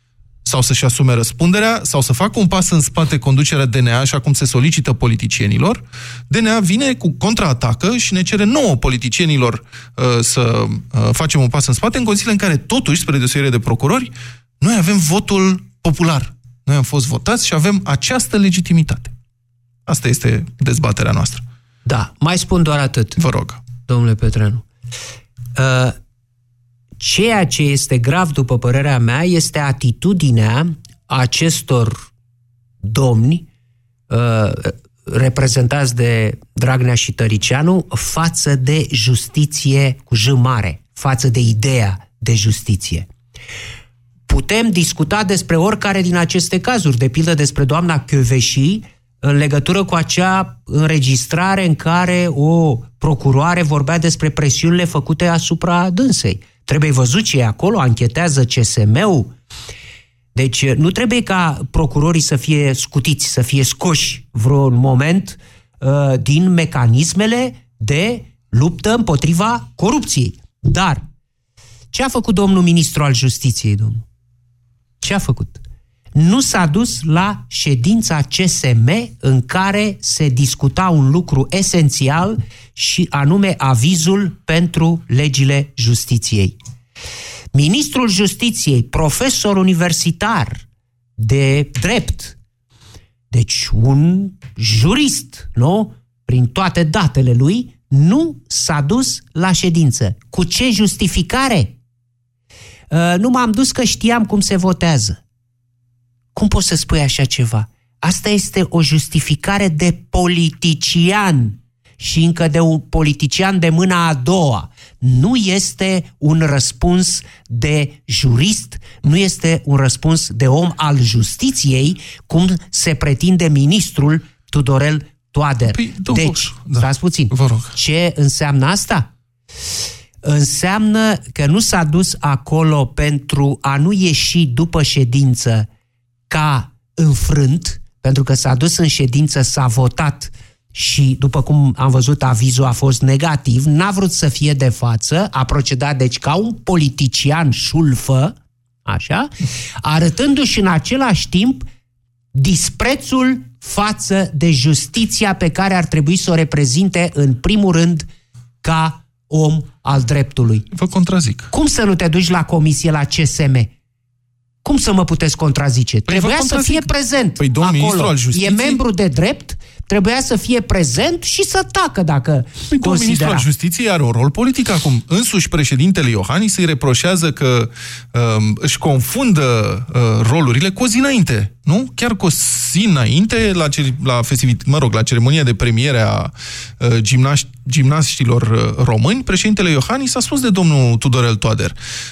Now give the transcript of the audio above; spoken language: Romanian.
sau să-și asume răspunderea sau să facă un pas în spate conducerea DNA, așa cum se solicită politicienilor, DNA vine cu contraatacă și ne cere nouă politicienilor uh, să uh, facem un pas în spate în condițiile în care totuși, spre deosebire de procurori, noi avem votul popular. Noi am fost votați și avem această legitimitate. Asta este dezbaterea noastră. Da, mai spun doar atât. Vă rog. Domnule Petreanu. Uh, ceea ce este grav, după părerea mea, este atitudinea acestor domni uh, reprezentați de Dragnea și Tăricianu față de justiție cu J mare, față de ideea de justiție. Putem discuta despre oricare din aceste cazuri, de pildă despre doamna Căveși, în legătură cu acea înregistrare în care o procuroare vorbea despre presiunile făcute asupra dânsei. Trebuie văzut ce e acolo, anchetează CSM-ul. Deci nu trebuie ca procurorii să fie scutiți, să fie scoși vreun moment uh, din mecanismele de luptă împotriva corupției. Dar ce a făcut domnul ministru al justiției, domnul? Ce a făcut? Nu s-a dus la ședința CSM în care se discuta un lucru esențial și anume avizul pentru legile justiției. Ministrul Justiției, profesor universitar de drept, deci un jurist, nu? Prin toate datele lui, nu s-a dus la ședință. Cu ce justificare? Uh, nu m-am dus că știam cum se votează. Cum poți să spui așa ceva? Asta este o justificare de politician și încă de un politician de mâna a doua. Nu este un răspuns de jurist, nu este un răspuns de om al justiției, cum se pretinde ministrul Tudorel Toader. Păi, deci, da. stați puțin, Vă rog. ce înseamnă asta? Înseamnă că nu s-a dus acolo pentru a nu ieși după ședință ca înfrânt, pentru că s-a dus în ședință, s-a votat și, după cum am văzut, avizul a fost negativ, n-a vrut să fie de față, a procedat deci ca un politician șulfă, așa, arătându-și în același timp disprețul față de justiția pe care ar trebui să o reprezinte în primul rând ca om al dreptului. Vă contrazic. Cum să nu te duci la comisie la CSM? Cum să mă puteți contrazice? Păi Trebuia vă să fie prezent Păi domnul acolo. ministru al justiției... E membru de drept, trebuia să fie prezent și să tacă dacă Păi, domnul ministru considera. al justiției are un rol politic acum. Însuși președintele Iohannis îi reproșează că um, își confundă uh, rolurile cu o zi înainte, nu? Chiar cu o zi înainte, la, ce, la festivit, mă rog, la ceremonia de premiere a uh, gimnaș, gimnaștilor uh, români, președintele Iohannis a spus de domnul Tudorel Toader.